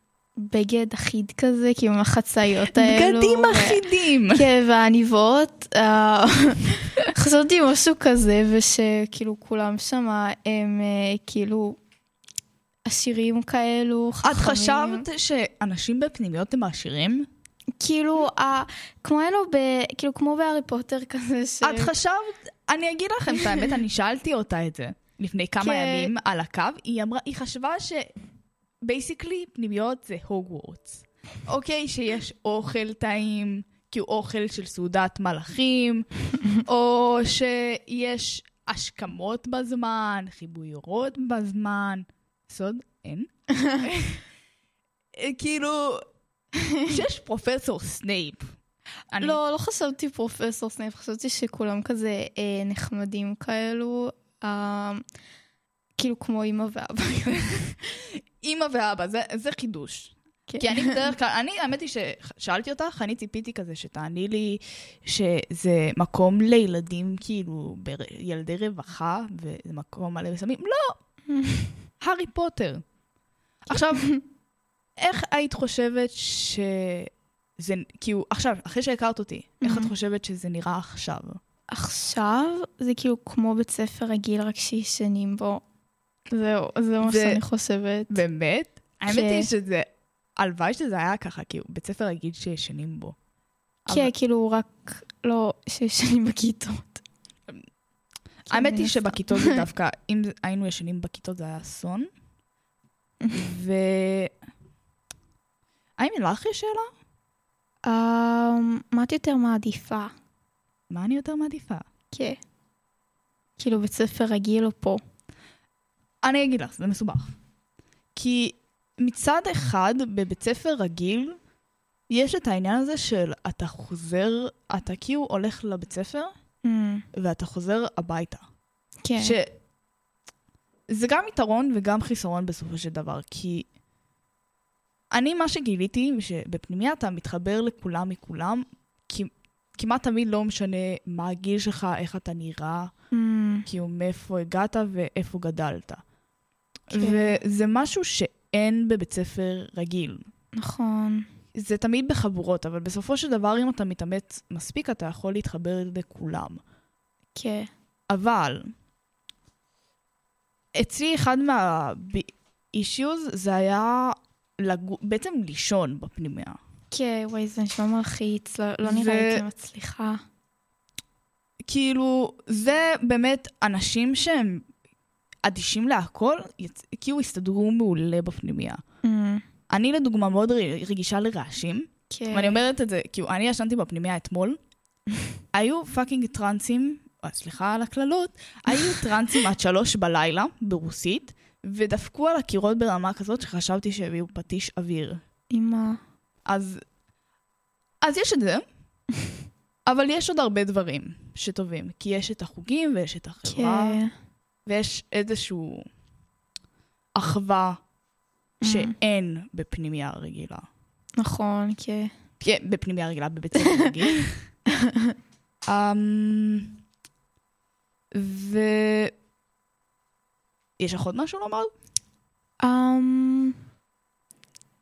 בגד אחיד כזה, כאילו עם החצאיות האלו. בגדים אחידים. כן, והעניבות. אה, חשבתי משהו כזה, ושכאילו כולם שם הם אה, כאילו עשירים כאלו, את חכמים. חשבת שאנשים בפנימיות הם עשירים? כאילו, ה- כמו אלו, ב, כאילו כמו בהארי פוטר כזה, ש... את חשבת, אני אגיד לכם את האמת, אני שאלתי אותה את זה לפני כמה כן. ימים על הקו, היא אמרה, היא חשבה שבייסיקלי פנימיות זה הוגוורטס. אוקיי, שיש אוכל טעים, כאילו אוכל של סעודת מלאכים, או שיש השכמות בזמן, חיבוי אורות בזמן. סוד? אין. כאילו, שיש פרופסור סנייפ. אני- לא, לא חשבתי פרופסור סנייפ, חשבתי שכולם כזה אה, נחמדים כאלו, אה, כאילו כמו אימא ואבא. אימא ואבא, זה, זה חידוש. כן. כי אני בדרך כלל, אני, האמת היא ששאלתי אותך, אני ציפיתי כזה שתעני לי שזה מקום לילדים, כאילו, ילדי רווחה, וזה מקום מלא בסמים. לא! הארי פוטר. עכשיו, איך היית חושבת שזה, כאילו, עכשיו, אחרי שהכרת אותי, איך את חושבת שזה נראה עכשיו? עכשיו זה כאילו כמו בית ספר רגיל, רק שישנים בו. זהו, זה מה שאני חושבת. באמת? האמת. היא שזה, הלוואי שזה היה ככה, כאילו, בית ספר רגיל שישנים בו. כן, כאילו רק לא שישנים בכיתות. האמת היא. שבכיתות זה דווקא, אם היינו ישנים בכיתות זה היה אסון. ו... האם לך יש שאלה? אמ, מה את יותר מעדיפה? מה אני יותר מעדיפה? כן. כאילו בית ספר רגיל או פה? אני אגיד לך, זה מסובך. כי מצד אחד, בבית ספר רגיל, יש את העניין הזה של אתה חוזר, אתה כאילו הולך לבית ספר, אמ, ואתה חוזר הביתה. כן. ש... זה גם יתרון וגם חיסרון בסופו של דבר, כי אני, מה שגיליתי, שבפנימיה אתה מתחבר לכולם מכולם, כי כמעט תמיד לא משנה מה הגיל שלך, איך אתה נראה, אמ, כאילו מאיפה הגעת ואיפה גדלת. כן. וזה משהו שאין בבית ספר רגיל. נכון. זה תמיד בחבורות, אבל בסופו של דבר, אם אתה מתאמץ מספיק, אתה יכול להתחבר לכולם. כן. אבל אצלי אחד מה-issues זה היה לגו... בעצם לישון בפנימיה. כן, וואי, זה נשמע מלחיץ, לא לא נראה לי הייתי מצליחה. כאילו, זה באמת אנשים שהם אדישים להכל, יצ... כאילו הסתדרו מעולה בפנימיה. אמ, אני לדוגמה מאוד רגישה לרעשים, כן. ואני אומרת את זה, כאילו, אני ישנתי בפנימיה אתמול, היו פאקינג טרנסים, אה, סליחה על הקללות, היו טרנסים עד שלוש בלילה, ברוסית, ודפקו על הקירות ברמה כזאת שחשבתי שהביאו פטיש אוויר. אמא. אז, אז יש את זה, אבל יש עוד הרבה דברים שטובים, כי יש את החוגים ויש את החברה, כן. ויש איזשהו אחווה שאין בפנימייה רגילה. נכון, כן. כן, בפנימייה רגילה, בבית ספר רגיל. אמ, ו... יש לך עוד משהו לומר? אמ,